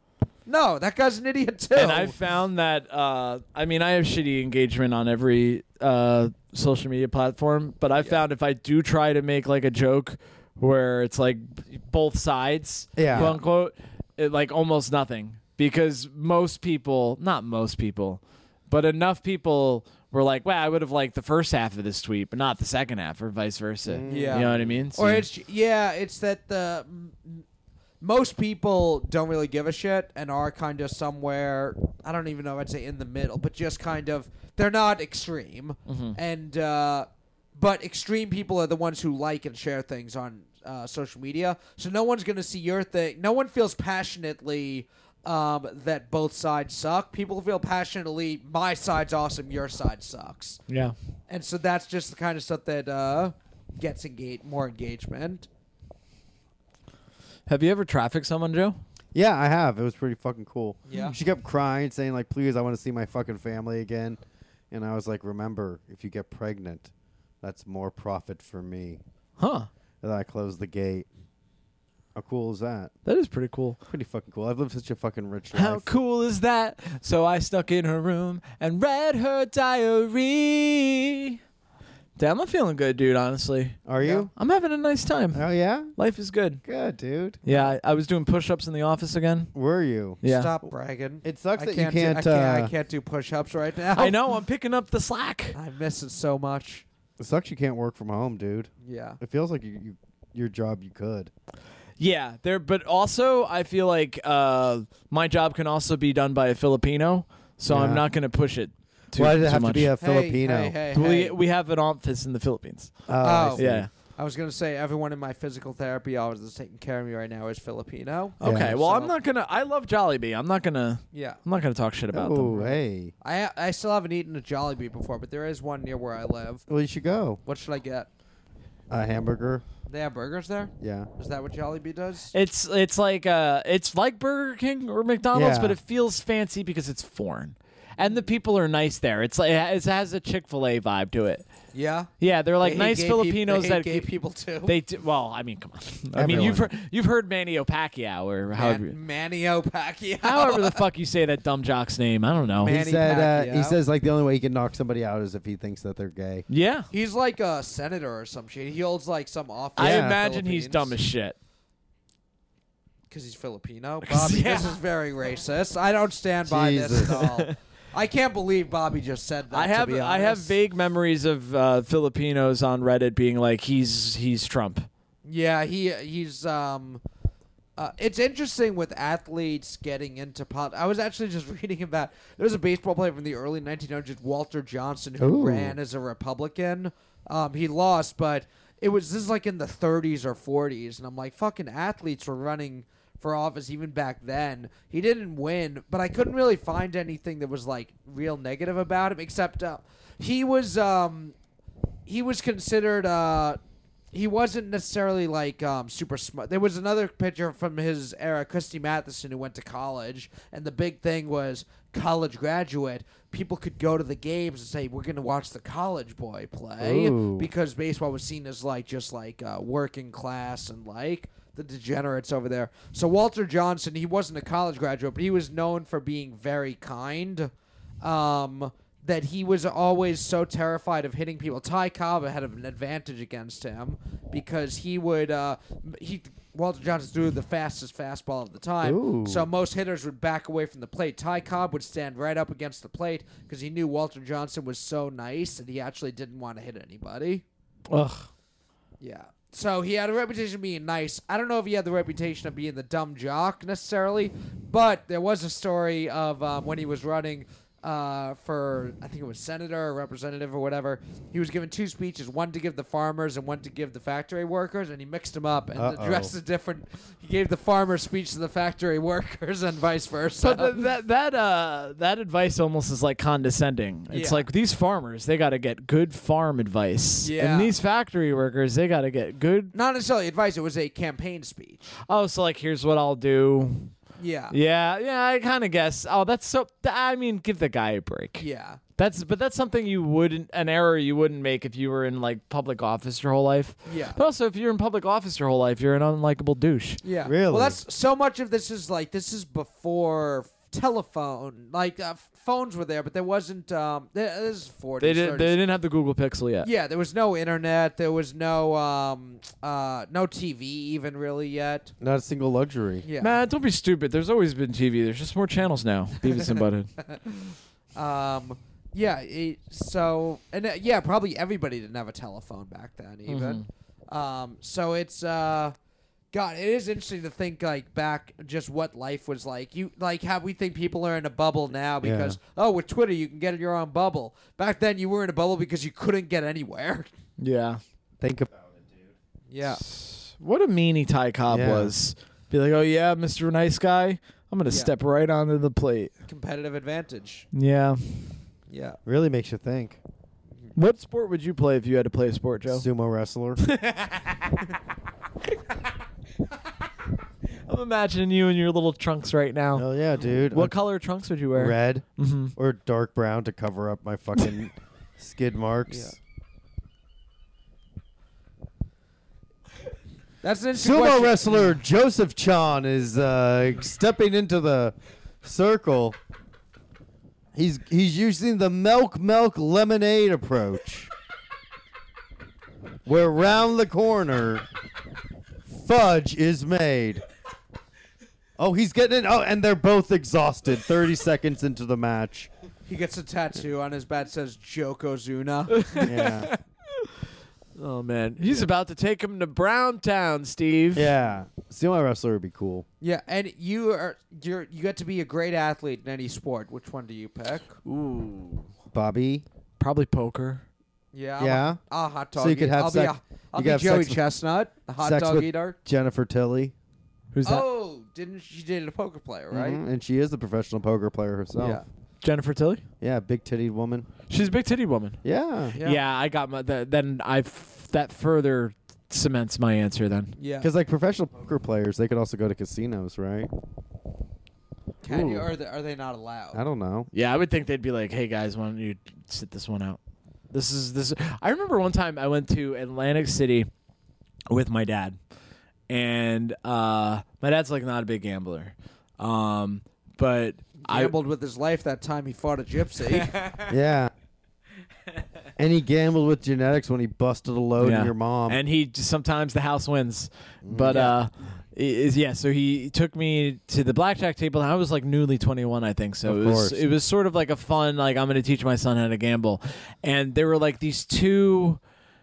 no, that guy's an idiot too. And I found that uh, I mean I have shitty engagement on every uh, social media platform, but I found if I do try to make like a joke where it's like both sides, Yeah. quote unquote, it, like almost nothing because most people, not most people, but enough people were like, "Wow, I would have liked the first half of this tweet, but not the second half, or vice versa." Yeah. you know what I mean? So- or it's yeah, it's that the m- m- most people don't really give a shit and are kind of somewhere. I don't even know. I'd say in the middle, but just kind of they're not extreme, and uh, but extreme people are the ones who like and share things on uh, social media. So no one's gonna see your thing. No one feels passionately. Um, that both sides suck. People feel passionately, my side's awesome, your side sucks. yeah. And so that's just the kind of stuff that uh, gets engage- more engagement. Have you ever trafficked someone, Joe? Yeah, I have. It was pretty fucking cool. Yeah. She kept crying, saying like, "Please, I want to see my fucking family again." And I was like, "Remember, if you get pregnant, that's more profit for me." Huh. And I closed the gate. How cool is that? That is pretty cool. Pretty fucking cool. I've lived such a fucking rich life. How cool is that? So I snuck in her room and read her diary. Damn, I'm feeling good, dude. Honestly, Are you? I'm having a nice time. Oh yeah. Life is good. Good dude. Yeah, I, I was doing push-ups in the office again. Were you? Yeah, Stop bragging. It sucks I that can't, you do- can't. I can't, uh, I can't do push-ups right now. I know. I'm picking up the slack. I miss it so much. It sucks you can't work from home, dude. Yeah. It feels like you, you your job you could. Yeah, there. But also, I feel like uh, my job can also be done by a Filipino, so Yeah. I'm not going to push it too, Why did it too have much. to be a Hey, Filipino? Hey, hey, we, hey. we have an office in the Philippines. Oh, I Oh. see. Yeah. I was gonna say everyone in my physical therapy hours that's taking care of me right now is Filipino. Yeah. Okay. well, So- I'm not gonna. I love Jollibee. I'm not gonna. Yeah. I'm not gonna talk shit about them. Oh, hey. I I still haven't eaten a Jollibee before, but there is one near where I live. Well, you should go. What should I get? A hamburger. They have burgers there. Yeah. Is that what Jollibee does? It's it's like uh it's like Burger King or McDonald's, Yeah. but it feels fancy because it's foreign, and the people are nice there. It's like it has a Chick Fil A vibe to it. yeah. Yeah, they're like They hate nice gay peop- Filipinos they hate that gay people too. They do, well, I mean, come on. I mean, Everyone. you've heard, you've heard Manny Pacquiao or however, Man- Manio Pacquiao. however the fuck you say that dumb jock's name. I don't know. Man- he Manny said uh, he Pacquiao. says like the only way he can knock somebody out is if he thinks that they're gay. yeah, He's like a senator or some shit. He holds like some office. I Yeah. imagine he's dumb as shit. because he's Filipino. Bobby, Yeah. this is very racist. I don't stand by this Jesus. at all. I can't believe Bobby just said that. I to have be I have honest. vague memories of uh, Filipinos on Reddit being like he's he's Trump. Yeah, he he's um uh, it's interesting with athletes getting into pot. I was actually just reading about there was a baseball player from the early 1900s, Walter Johnson, who Ooh. ran as a Republican. Um, he lost, but it was this is like in the 30s or 40s, and I'm like, fucking athletes were running for office even back then. He didn't win, but I couldn't really find anything that was like real negative about him, except uh, he was um, he was considered uh he wasn't necessarily like um, super smart. There was another pitcher from his era, Christy Matheson, who went to college, and the big thing was college graduate. People could go to the games and say, "We're going to watch the college boy play," Ooh. because baseball was seen as like just like uh, working class and like the degenerates over there. So Walter Johnson, he wasn't a college graduate, but he was known for being very kind um, that he was always so terrified of hitting people. Ty Cobb had an advantage against him because he would uh, he Walter Johnson threw the fastest fastball of the time, Ooh. so most hitters would back away from the plate. Ty Cobb would stand right up against the plate because he knew Walter Johnson was so nice that he actually didn't want to hit anybody. Ugh. Yeah. So he had a reputation of being nice. I don't know if he had the reputation of being the dumb jock necessarily, but there was a story of um, when he was running uh, for, I think it was senator or representative or whatever. He was given two speeches, one to give the farmers and one to give the factory workers, and he mixed them up and Uh-oh. addressed the different. He gave the farmer speech to the factory workers and vice versa. But th- that that uh that advice almost is like condescending. It's Yeah. like these farmers, they got to get good farm advice, Yeah. and these factory workers, they got to get good. Not necessarily advice. It was a campaign speech. Oh, so like here's what I'll do. Yeah. Yeah, yeah, I kind of guess. Oh, that's so. th- I mean, give the guy a break. Yeah. That's but that's something you wouldn't an error you wouldn't make if you were in like public office your whole life. Yeah. But also, if you're in public office your whole life, you're an unlikable douche. Yeah. Really? Well, that's so much of this is like this is before telephone. Like uh, phones were there, but there wasn't. Um, there, this is 40s. They didn't. 30s. They didn't have the Google Pixel yet. Yeah, there was no internet. There was no um, uh, no TV even really yet. Not a single luxury. Yeah. Man, don't be stupid. There's always been TV. There's just more channels now. Beavis and Butthead. Um, yeah. It, so and uh, yeah, probably everybody didn't have a telephone back then even. Um, so it's uh, God, it is interesting to think like back just what life was like. You like how we think people are in a bubble now because oh with Twitter you can get in your own bubble. Back then you were in a bubble because you couldn't get anywhere. Yeah. Think about yeah. What a meanie Ty Cobb Yeah. was. Be like, oh yeah, Mr. Nice Guy. I'm gonna Yeah. step right onto the plate. Competitive advantage. Yeah. Yeah. really makes you think. What sport would you play if you had to play a sport, Joe? Sumo wrestler. I'm imagining you in your little trunks right now. Hell yeah, dude. What Uh, color trunks would you wear? Red Mm-hmm. or dark brown to cover up my fucking skid marks. That's an interesting Sumo question. wrestler Joseph Chan is uh, stepping into the circle. He's he's using the milk milk lemonade approach. where round the corner fudge is made. Oh, he's getting it. Oh, and they're both exhausted 30 seconds into the match. He gets a tattoo on his back that says Jokozuna. Yeah. Oh man, he's about to take him to Brown Town, Steve. Yeah. See, my wrestler would be cool. yeah, and you are you're you get to be a great athlete in any sport. Which one do you pick? Ooh, Bobby. probably poker. Yeah, I'm Yeah. a, a hot dog. So you could eater. have I'll sex- Be a, I'll you could be have sex Joey with- Chestnut, the hot sex dog with eater. Jennifer Tilly. Who's that? Oh, didn't she date a poker player, right? Mhm, And she is a professional poker player herself. Yeah. Jennifer Tilly. Yeah, big titted woman. She's a big titty woman. Yeah. Yeah. Yeah, I got my. Th- then I f- that further cements my answer. Then Yeah. Because like professional poker players, they could also go to casinos, right? Can you, Ooh. or are they, are they not allowed? I don't know. yeah, I would think they'd be like, "Hey guys, why don't you sit this one out?" This is this. I remember one time I went to Atlantic City with my dad, and uh, my dad's like not a big gambler, um, but I Gambled with his life that time he fought a gypsy. Yeah. and he gambled with genetics when he busted a load Yeah. in your mom. and he sometimes the house wins but uh i- is yeah so he took me to the blackjack table and i was like newly 21 i think so Of it was course. it was sort of like a fun like i'm gonna teach my son how to gamble and there were like these two